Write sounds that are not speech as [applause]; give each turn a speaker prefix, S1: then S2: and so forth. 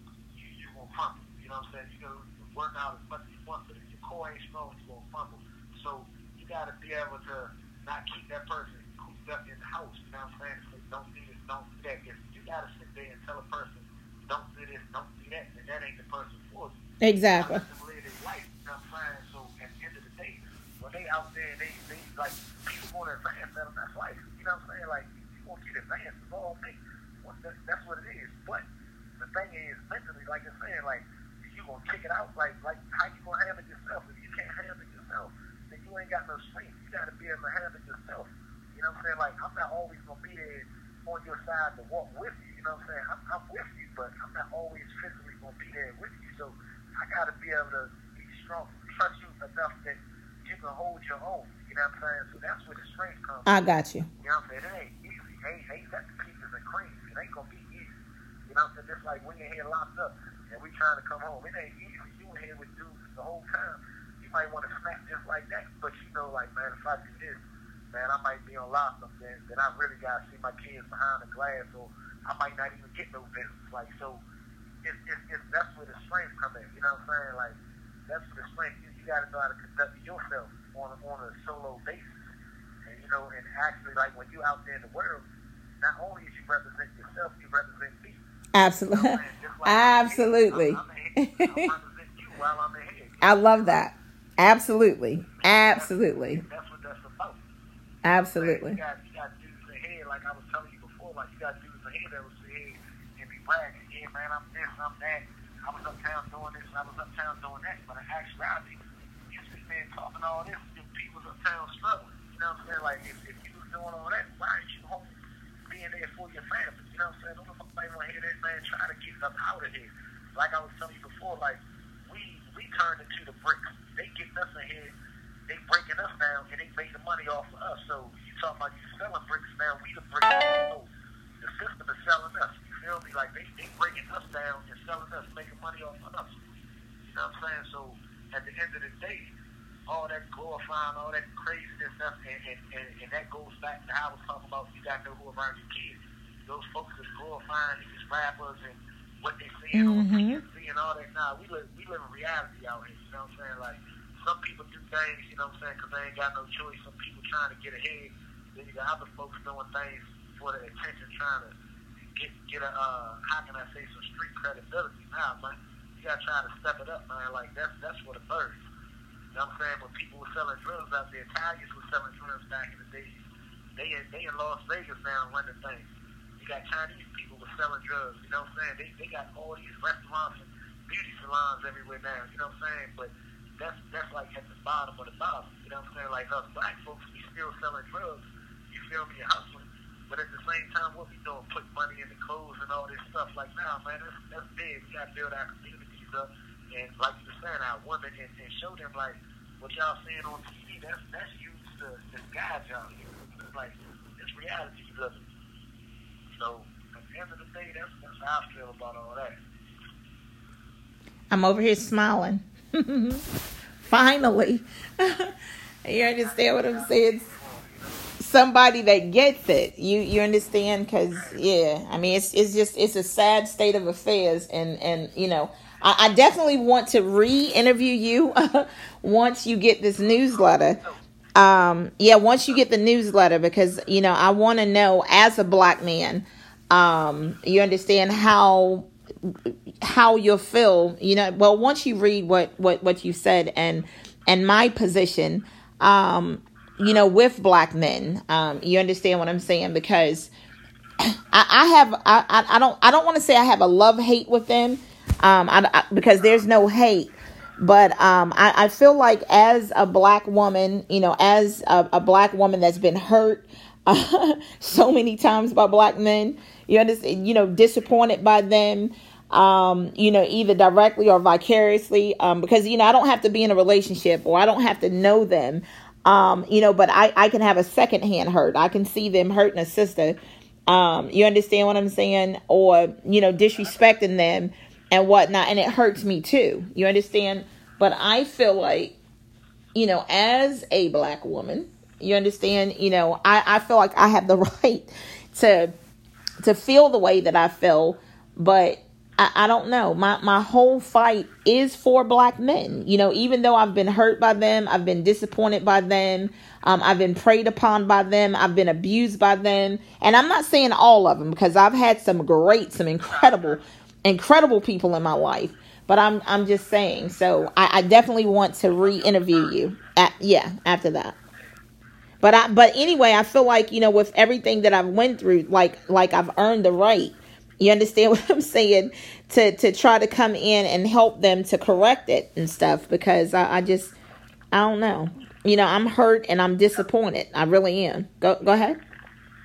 S1: you you gonna fumble. You know what I'm saying? You gonna work out as much as you want, but if your core ain't strong, you gonna fumble. So you gotta be able to not keep that person cooped up in the house. You know what I'm saying? So don't do this, don't do that. If you gotta sit there and tell a person, don't do this, don't do that, then that ain't the person for you.
S2: Exactly
S1: live their life. You know what I'm saying? So at the end of the day, when they out there, they they like people want to advance them. That's life. You know what I'm saying? Like you want to advance is all me. What that, that's what it is. But the thing is, mentally, like you're saying, like you gonna kick it out. Like like how you gonna handle yourself? If you can't handle yourself, then you ain't got no strength. You gotta be able to handle yourself. You know what I'm saying? Like I'm not always gonna be there on your side to walk with you. You know what I'm saying? I'm, I'm with you, but I'm not always physically gonna be there with you. So I gotta be able to be strong, trust you enough that can hold your own. You know what I'm saying? So that's where the strength comes.
S2: I got you.
S1: You know what I'm saying? It ain't easy. Ain't ain't got the peaches and cream. It ain't gonna be easy. You know what I'm saying? Just like when you're here locked up and we trying to come home, it ain't easy. You in here with dudes the whole time. You might want to snap just like that, but you know, like man, if I do this, man, I might be on lockdown. Then then I really gotta see my kids behind the glass, or I might not even get no visits. Like so, it's it's, it's that's where the strength come in. You know what I'm saying? Like that's where the strength. You, you gotta know how to conduct yourself on a, on a solo basis. And you know, and actually, like when you out there in the world, not only is you represent yourself, you represent me.
S2: Absolutely. [laughs] Absolutely.
S1: I'm, I'm. I represent you while I'm. [laughs]
S2: I love that. Absolutely. Absolutely.
S1: That's what that's about.
S2: Absolutely.
S1: You got, you got dudes ahead, like I was telling you before, like you got dudes ahead that sit here and be bragging, yeah, man, I'm this, I'm that. I was uptown doing this, I was uptown doing that. But in actuality, you talking all this, and people's uptown struggling. You know what I'm saying? Like, if, if you was doing all that, why aren't you home being there for your family? You know what I'm saying? Don't nobody want to hear that man try to get up out of here. Like I was telling you before, like, we we turned into the bricks. They getting us in here, they breaking us down, and they making money off of us. So you talking about you selling bricks now, we the bricks. So the system is selling us. You feel me? Like they, they breaking us down and selling us, making money off of us. You know what I'm saying? So at the end of the day, all that glorifying, all that craziness and, and, and, and that goes back to how I was talking about you got to know who around your kids. Those folks is glorifying these rappers and what they saying mm-hmm. on TMZ and all that. Nah, we live we live in reality out here. You know what I'm saying? Like some people do things, you know what I'm saying, because they ain't got no choice. Some people trying to get ahead. Then you got other folks doing things for the attention, trying to get get a uh, how can I say some street credibility. Nah, man, you gotta try to step it up, man. Like that's that's what it birth. You know what I'm saying? When people were selling drugs out there, Italians were selling drugs back in the day. They they in Las Vegas now running things. You got Chinese people were selling drugs. You know what I'm saying? They they got all these restaurants and beauty salons everywhere now. You know what I'm saying? But that's that's like at the bottom of the bottom. You know what I'm saying? Like us black folks, we still selling drugs. You feel me? Hustling. But at the same time, what we doing? Put money in the clothes and all this stuff. Like, nah, man, that's that's big. We gotta build our communities up and like you were saying, our women and, and show them like what y'all seeing on TV. That's that's used to, to guide y'all here. Like it's reality you. So at the end of the day, that's that's how I feel about all that.
S2: I'm over here smiling. [laughs] Finally. [laughs] you understand what I'm saying? Somebody that gets it. You you understand? Because yeah, I mean it's it's just it's a sad state of affairs, and and you know I, I definitely want to re-interview you [laughs] once you get this newsletter. Um, yeah, once you get the newsletter, because you know I want to know as a black man, um, you understand how how you'll feel. You know, well, once you read what what what you said and and my position, um, you know, with black men, um, you understand what I'm saying because. [clears throat] I, I have I, I don't I don't want to say I have a love hate with them um, I, I, because there's no hate. But um, I, I feel like as a black woman, you know, as a, a black woman that's been hurt uh, [laughs] so many times by black men, you understand, you know, disappointed by them, um, you know, either directly or vicariously, um, because you know, I don't have to be in a relationship or I don't have to know them, um, you know, but I, I can have a secondhand hurt. I can see them hurting a sister. Um, you understand what I'm saying? Or, you know, disrespecting them and whatnot. And it hurts me too. You understand? But I feel like, you know, as a black woman, you understand, you know, I, I feel like I have the [laughs] right to to feel the way that I feel, but I, I don't know. My my whole fight is for black men. You know, even though I've been hurt by them, I've been disappointed by them, um, I've been preyed upon by them, I've been abused by them, and I'm not saying all of them because I've had some great, some incredible incredible people in my life. But I'm I'm just saying. So I, I definitely want to re-interview you. At, yeah, after that. But I but anyway, I feel like you know with everything that I've went through, like like I've earned the right. You understand [laughs] what I'm saying? To to try to come in and help them to correct it and stuff because I, I just I don't know. You know, I'm hurt and I'm disappointed. I really am. Go go ahead.